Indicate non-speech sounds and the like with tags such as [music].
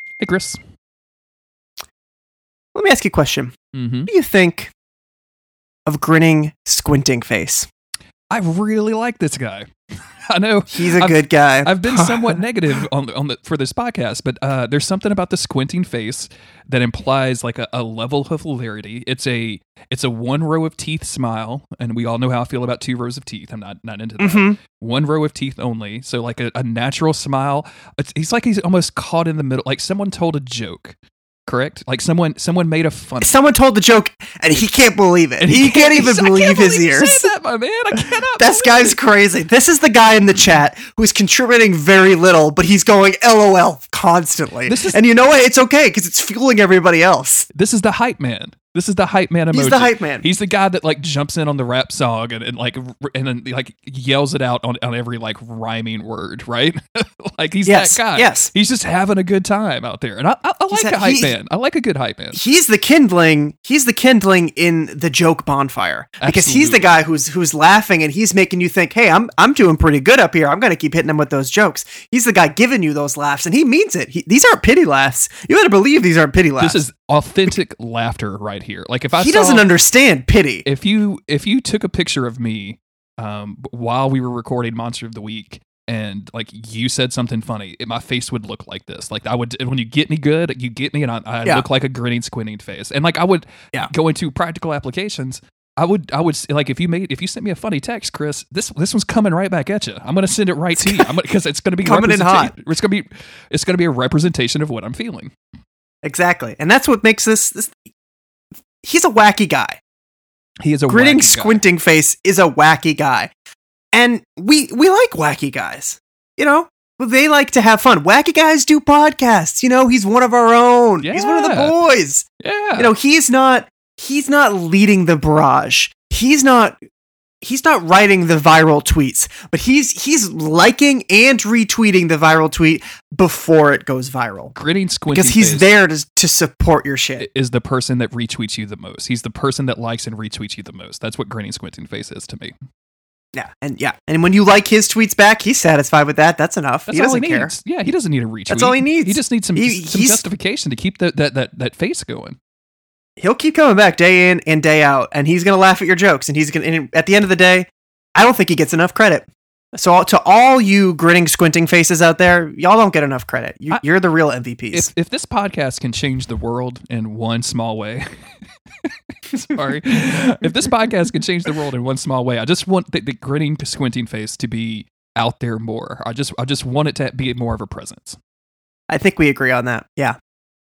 Hey, Chris. let me ask you a question. Mm-hmm. What do you think of grinning, squinting face? I really like this guy. [laughs] I know He's a I've- good guy. [laughs] I've been somewhat negative on the, on the for this podcast, but uh, there's something about the squinting face that implies like a, a level of hilarity. It's a it's a one row of teeth smile, and we all know how I feel about two rows of teeth. I'm not not into that. hmm One row of teeth only, so like a, a natural smile. It's, he's like he's almost caught in the middle. Like someone told a joke, correct? Like someone someone made a funny. Someone told the joke and he can't believe it. and he, [laughs] can't, he even said- I believe can't his believe you ears. said that, my man. I [laughs] cannot. This believe guy's crazy. This is the guy in the chat who's contributing very little, but he's going LOL constantly. This is- and you know what? It's okay because it's fueling everybody else. This is the hype man. This is the hype man emoji. He's the hype man. He's the guy that like jumps in on the rap song and, and like r- and then like yells it out on, on every like rhyming word, right? [laughs] like he's yes, that guy. yes. He's just having a good time out there, and I, I, I He's like that- a hype he- man. I like a good hype man. He's the kindling. He's the kindling in the joke bonfire because he's the Absolutely. guy who's who's laughing and he's making you think, "Hey, I'm I'm doing pretty good up here. I'm gonna keep hitting him with those jokes." He's the guy giving you those laughs, and he means it. He, these aren't pity laughs. You better believe these aren't pity laughs. This is authentic laughter right here. Like if I he saw, doesn't understand pity. if you if you took a picture of me um while we were recording monster of the week and like you said something funny it, my face would look like this like i would when you get me good you get me and i, I Yeah. look like a grinning squinting face and like i would Yeah. go into practical applications i would i would s- like if you made if you sent me a funny text chris this this one's coming right back at you i'm gonna send it right to you i'm because it's gonna be Coming in hot. representa- it's gonna be it's gonna be a representation of what i'm feeling Exactly, and that's what makes this. this he's a wacky guy. he is a grinning wacky guy. squinting face is a wacky guy and we we like wacky guys you know they like to have fun wacky guys do podcasts you know he's one of our own he's one of the Yeah. boys yeah you know he's not he's not leading the barrage he's not he's not writing the viral tweets but he's he's liking and retweeting the viral tweet before it goes viral grinning squinting because he's face. there to, to support your shit is the person that retweets you the most. He's the person that likes and retweets you the most. That's what grinning squinting face is to me. Yeah, and yeah, and when you like his tweets back, he's satisfied with that. That's enough. That's he all doesn't he care. needs. Yeah, he doesn't need a retweet. That's all he needs. He just needs some, He- some he's- justification to keep that that that that face going. He'll keep coming back day in and day out, and he's gonna laugh at your jokes. And he's gonna. And at the end of the day, I don't think he gets enough credit. So all- to all you grinning, squinting faces out there, y'all don't get enough credit. You, I- you're the real MVPs. If if this podcast can change the world in one small way. [laughs] Sorry. if this podcast can change the world in one small way, I just want the, the grinning squinting face to be out there more. I just I just want it to be more of a presence. I think we agree on that. Yeah.